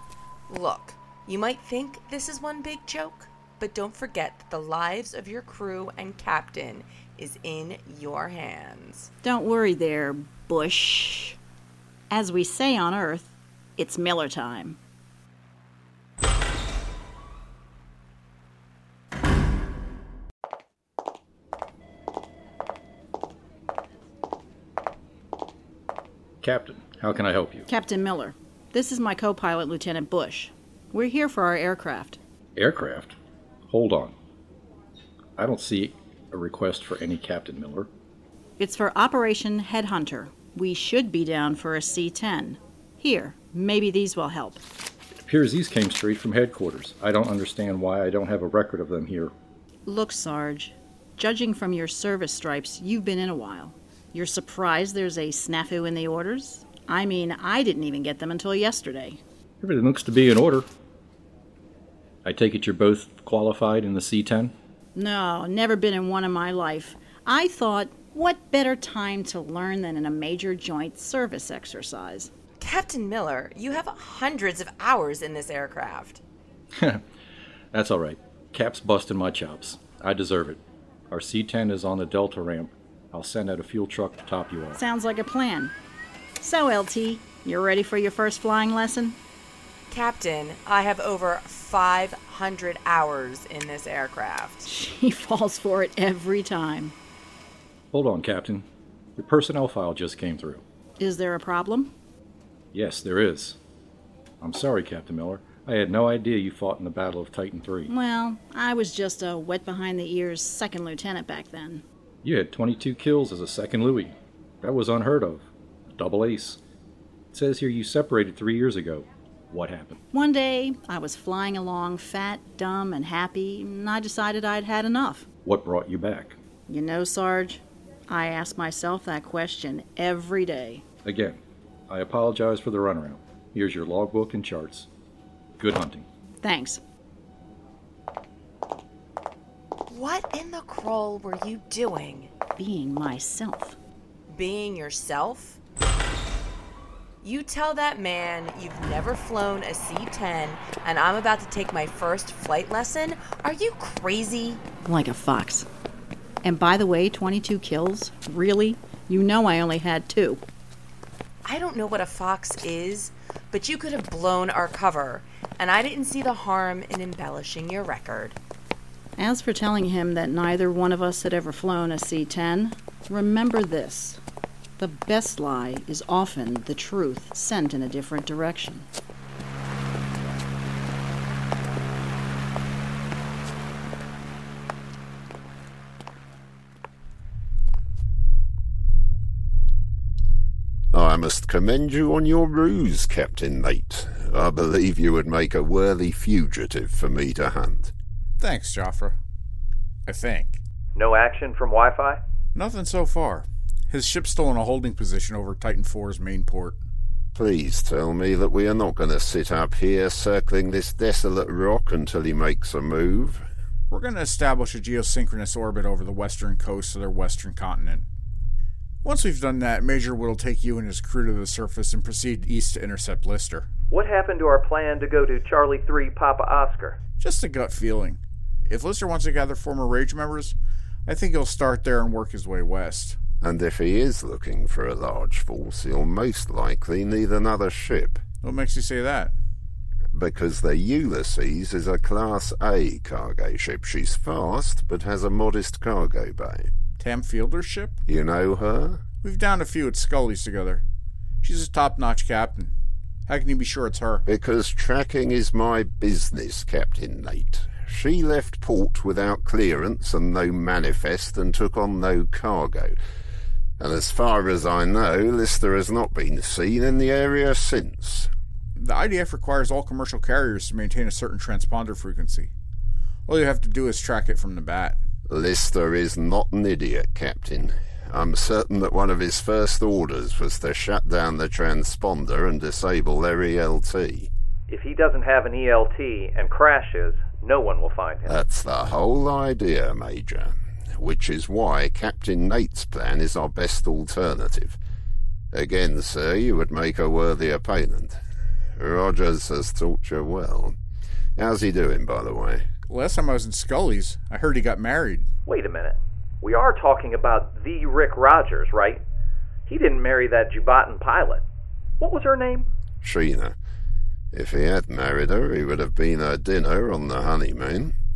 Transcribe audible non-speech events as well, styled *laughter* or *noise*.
Look, you might think this is one big joke, but don't forget that the lives of your crew and captain is in your hands. Don't worry there, Bush. As we say on Earth, it's Miller time. Captain, how can I help you? Captain Miller, this is my co pilot, Lieutenant Bush. We're here for our aircraft. Aircraft? Hold on. I don't see a request for any Captain Miller. It's for Operation Headhunter. We should be down for a C 10. Here, maybe these will help. It appears these came straight from headquarters. I don't understand why I don't have a record of them here. Look, Sarge, judging from your service stripes, you've been in a while. You're surprised there's a snafu in the orders? I mean, I didn't even get them until yesterday. Everything looks to be in order. I take it you're both qualified in the C 10? No, never been in one in my life. I thought, what better time to learn than in a major joint service exercise? Captain Miller, you have hundreds of hours in this aircraft. *laughs* That's all right. Cap's busting my chops. I deserve it. Our C 10 is on the Delta ramp. I'll send out a fuel truck to top you off. Sounds like a plan. So, LT, you're ready for your first flying lesson? Captain, I have over 500 hours in this aircraft. *laughs* She falls for it every time. Hold on, Captain. Your personnel file just came through. Is there a problem? Yes, there is. I'm sorry, Captain Miller. I had no idea you fought in the Battle of Titan III. Well, I was just a wet behind the ears second lieutenant back then. You had 22 kills as a second Louis. That was unheard of. Double ace. It says here you separated three years ago. What happened? One day, I was flying along, fat, dumb, and happy, and I decided I'd had enough. What brought you back? You know, Sarge, I ask myself that question every day. Again, I apologize for the runaround. Here's your logbook and charts. Good hunting. Thanks. What in the crawl were you doing? Being myself. Being yourself? You tell that man you've never flown a C 10 and I'm about to take my first flight lesson? Are you crazy? Like a fox. And by the way, 22 kills? Really? You know I only had two. I don't know what a fox is, but you could have blown our cover, and I didn't see the harm in embellishing your record. As for telling him that neither one of us had ever flown a C 10, remember this the best lie is often the truth sent in a different direction. I must commend you on your ruse, Captain Nate. I believe you would make a worthy fugitive for me to hunt. Thanks, Jaffra. I think. No action from Wi Fi? Nothing so far. His ship's still in a holding position over Titan IV's main port. Please tell me that we are not going to sit up here circling this desolate rock until he makes a move. We're going to establish a geosynchronous orbit over the western coast of their western continent. Once we've done that, Major Wood will take you and his crew to the surface and proceed east to intercept Lister. What happened to our plan to go to Charlie 3 Papa Oscar? Just a gut feeling. If Lister wants to gather former Rage members, I think he'll start there and work his way west. And if he is looking for a large force, he'll most likely need another ship. What makes you say that? Because the Ulysses is a Class A cargo ship. She's fast, but has a modest cargo bay. Tam Fielder's ship? You know her? We've downed a few at Scully's together. She's a top notch captain. How can you be sure it's her? Because tracking is my business, Captain Nate. She left port without clearance and no manifest and took on no cargo. And as far as I know, Lister has not been seen in the area since. The IDF requires all commercial carriers to maintain a certain transponder frequency. All you have to do is track it from the bat. Lister is not an idiot, Captain. I'm certain that one of his first orders was to shut down the transponder and disable their ELT. If he doesn't have an ELT and crashes, no one will find him. That's the whole idea, Major. Which is why Captain Nate's plan is our best alternative. Again, sir, you would make a worthy opponent. Rogers has taught you well. How's he doing, by the way? Last time I was in Scully's, I heard he got married. Wait a minute. We are talking about the Rick Rogers, right? He didn't marry that Jubatan pilot. What was her name? Sheena. If he had married her, he would have been her dinner on the honeymoon.